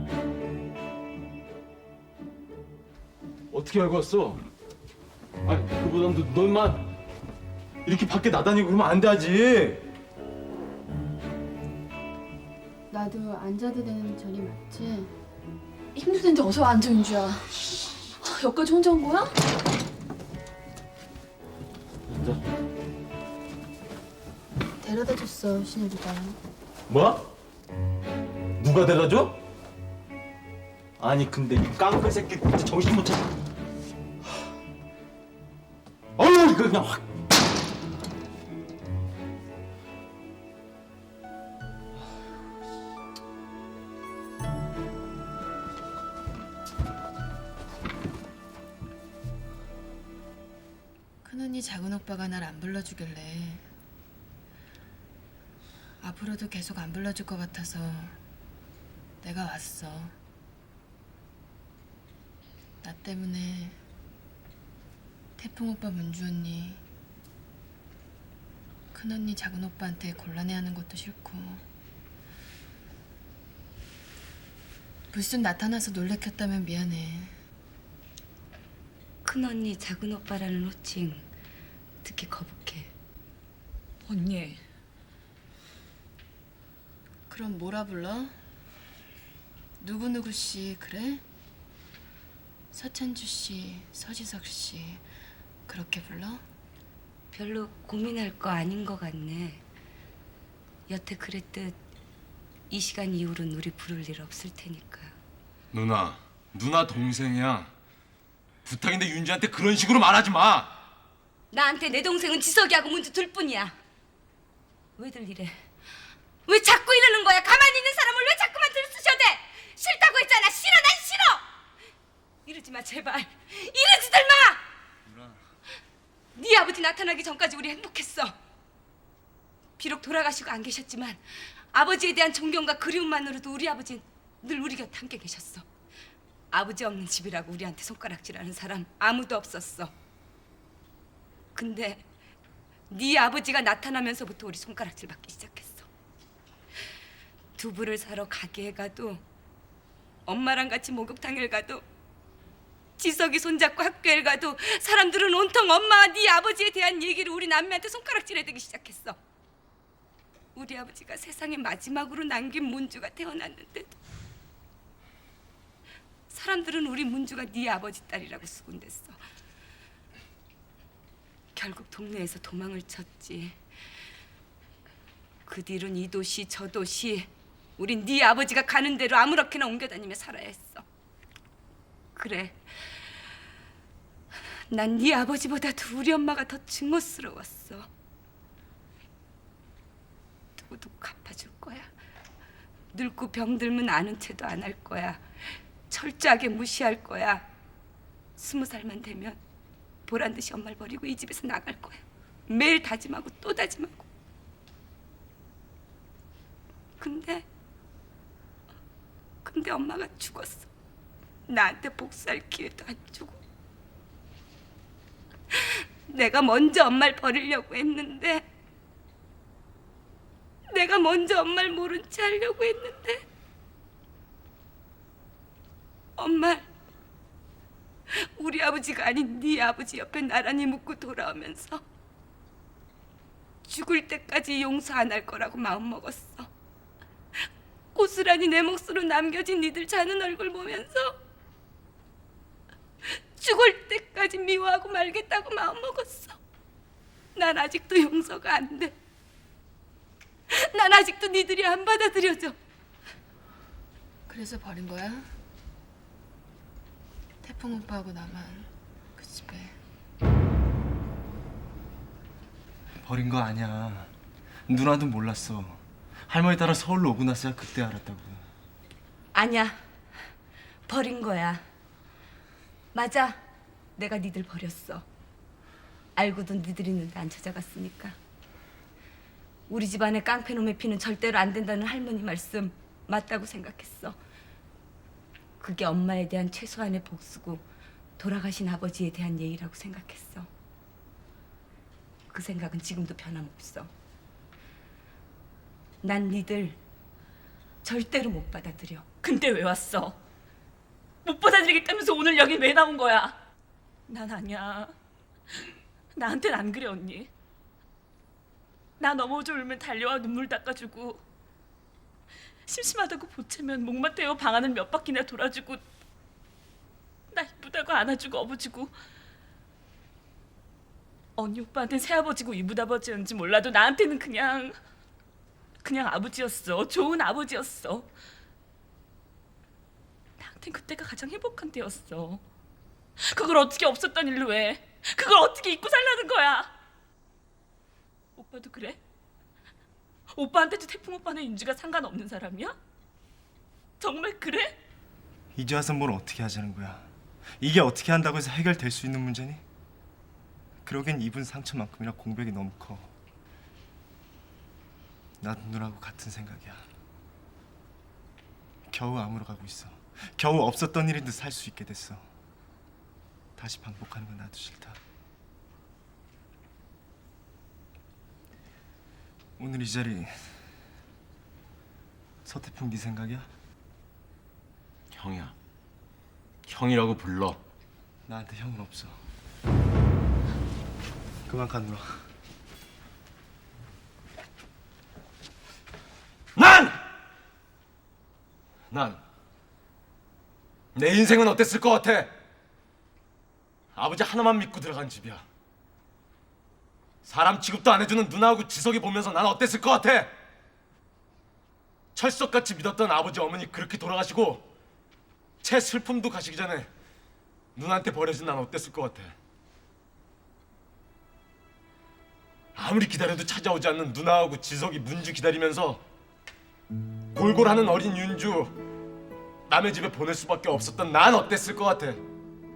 어떻게 알고 왔어? 아니 그보다 너, 너만 이렇게 밖에 나다니고 그러면 안 되지. 나도 앉아도 되는 자리 맞지? 힘들텐데 어서 앉아 민주야. 아, 여기까지 혼자 온 거야? 앉아. 데려다 줬어 신혜리가. 뭐? 누가 데려줘? 아니 근데 이 깡패 새끼 진짜 정신 못 차려. 어우 이거 그냥 확. 큰언니 작은 오빠가 날 안 불러주길래 앞으로도 계속 안 불러줄 것 같아서 내가 왔어. 나 때문에 태풍 오빠 문주 언니 큰 언니 작은 오빠한테 곤란해하는 것도 싫고 불쑥 나타나서 놀래켰다면 미안해. 큰언니 작은 오빠라는 호칭 듣기 거북해 언니, 그럼 뭐라 불러? 누구누구 씨 그래? 서찬주 씨, 서지석 씨 그렇게 불러? 별로 고민할 거 아닌 것 같네 여태 그랬듯 이 시간 이후로는 우리 부를 일 없을 테니까 누나, 누나 동생이야. 부탁인데 윤지한테 그런 식으로 말하지 마. 나한테 내 동생은 지석이하고 문주 둘 뿐이야 왜들 이래 왜 자꾸 이러는 거야 가만히 있는 사람을 왜 자꾸만 들쑤셔대 싫다고 했잖아 싫어 난 싫어 이러지 마 제발 이러지들 마네 아버지 나타나기 전까지 우리 행복했어. 비록 돌아가시고 안 계셨지만 아버지에 대한 존경과 그리움만으로도 우리 아버지는 늘 우리 곁에 함께 계셨어. 아버지 없는 집이라고 우리한테 손가락질하는 사람 아무도 없었어. 근데 네 아버지가 나타나면서부터 우리 손가락질 받기 시작했어. 두부를 사러 가게에 가도 엄마랑 같이 목욕탕을 가도 지석이 손잡고 학교에 가도 사람들은 온통 엄마와 네 아버지에 대한 얘기를 우리 남매한테 손가락질해 대기 시작했어. 우리 아버지가 세상에 마지막으로 남긴 문주가 태어났는데도 사람들은 우리 문주가 네 아버지 딸이라고 수군댔어. 결국 동네에서 도망을 쳤지. 그 뒤로는 이 도시 저 도시 우린 네 아버지가 가는 대로 아무렇게나 옮겨다니며 살아야 했어. 그래. 난 네 아버지보다도 우리 엄마가 더 증오스러웠어. 누구도 갚아줄 거야. 늙고 병들면 아는 체도 안 할 거야. 철저하게 무시할 거야. 스무 살만 되면 보란 듯이 엄마를 버리고 이 집에서 나갈 거야. 매일 다짐하고 또 다짐하고. 근데 근데 엄마가 죽었어. 나한테 복수할 기회도 안 주고. 내가 먼저 엄마를 버리려고 했는데 내가 먼저 엄마를 모른 채 하려고 했는데 엄마 우리 아버지가 아닌 네 아버지 옆에 나란히 묻고 돌아오면서 죽을 때까지 용서 안 할 거라고 마음먹었어 고스란히 내 몫으로 남겨진 니들 자는 얼굴 보면서 죽을 때까지 미워하고 말겠다고 마음먹었어. 난 아직도 용서가 안 돼. 난 아직도 니들이 안 받아들여져. 그래서 버린 거야? 태풍 오빠하고 나만 그 집에 버린 거 아니야. 누나도 몰랐어. 할머니 따라 서울로 오고 나서야 그때 알았다고. 아니야. 버린 거야. 맞아. 내가 니들 버렸어. 알고도 니들 있는데 안 찾아갔으니까. 우리 집안에 깡패놈의 피는 절대로 안 된다는 할머니 말씀 맞다고 생각했어. 그게 엄마에 대한 최소한의 복수고 돌아가신 아버지에 대한 예의라고 생각했어. 그 생각은 지금도 변함없어. 난 니들 절대로 못 받아들여. 근데 왜 왔어? 못 받아들이겠다면서 오늘 여기 왜 나온 거야? 난 아니야. 나한텐 안 그래 언니. 나 넘어져 울면 달려와 눈물 닦아주고 심심하다고 보채면 목마 태워 방 안을 몇 바퀴나 돌아주고 나 이쁘다고 안아주고 업어주고 언니 오빠한테 새아버지고 이부다버지였는지 몰라도 나한테는 그냥 그냥 아버지였어. 좋은 아버지였어. 나한텐 그때가 가장 행복한 때였어. 그걸 어떻게 없었던 일로 해? 그걸 어떻게 잊고 살라는 거야? 오빠도 그래? 오빠한테도 태풍 오빠는 인주가 상관없는 사람이야? 정말 그래? 이제 와서 뭘 어떻게 하자는 거야? 이게 어떻게 한다고 해서 해결될 수 있는 문제니? 그러기엔 입은 상처만큼이나 공백이 너무 커. 나도 누나하고 같은 생각이야. 겨우 암으로 가고 있어. 겨우 없었던 일인데 살수 있게 됐어. 다시 반복하는 건 나도 싫다. 오늘 이 자리 서태풍 네 생각이야? 형이야. 형이라고 불러. 나한테 형은 없어. 그만 가 누나. 난! 난! 내 인생은 어땠을 것 같아? 아버지 하나만 믿고 들어간 집이야. 사람 취급도 안 해주는 누나하고 지석이 보면서 난 어땠을 것 같아? 철석같이 믿었던 아버지 어머니 그렇게 돌아가시고 채 슬픔도 가시기 전에 누나한테 버려진 난 어땠을 것 같아? 아무리 기다려도 찾아오지 않는 누나하고 지석이 문주 기다리면서 골골 하는 어린 윤주 남의 집에 보낼 수밖에 없었던 난 어땠을 것 같아?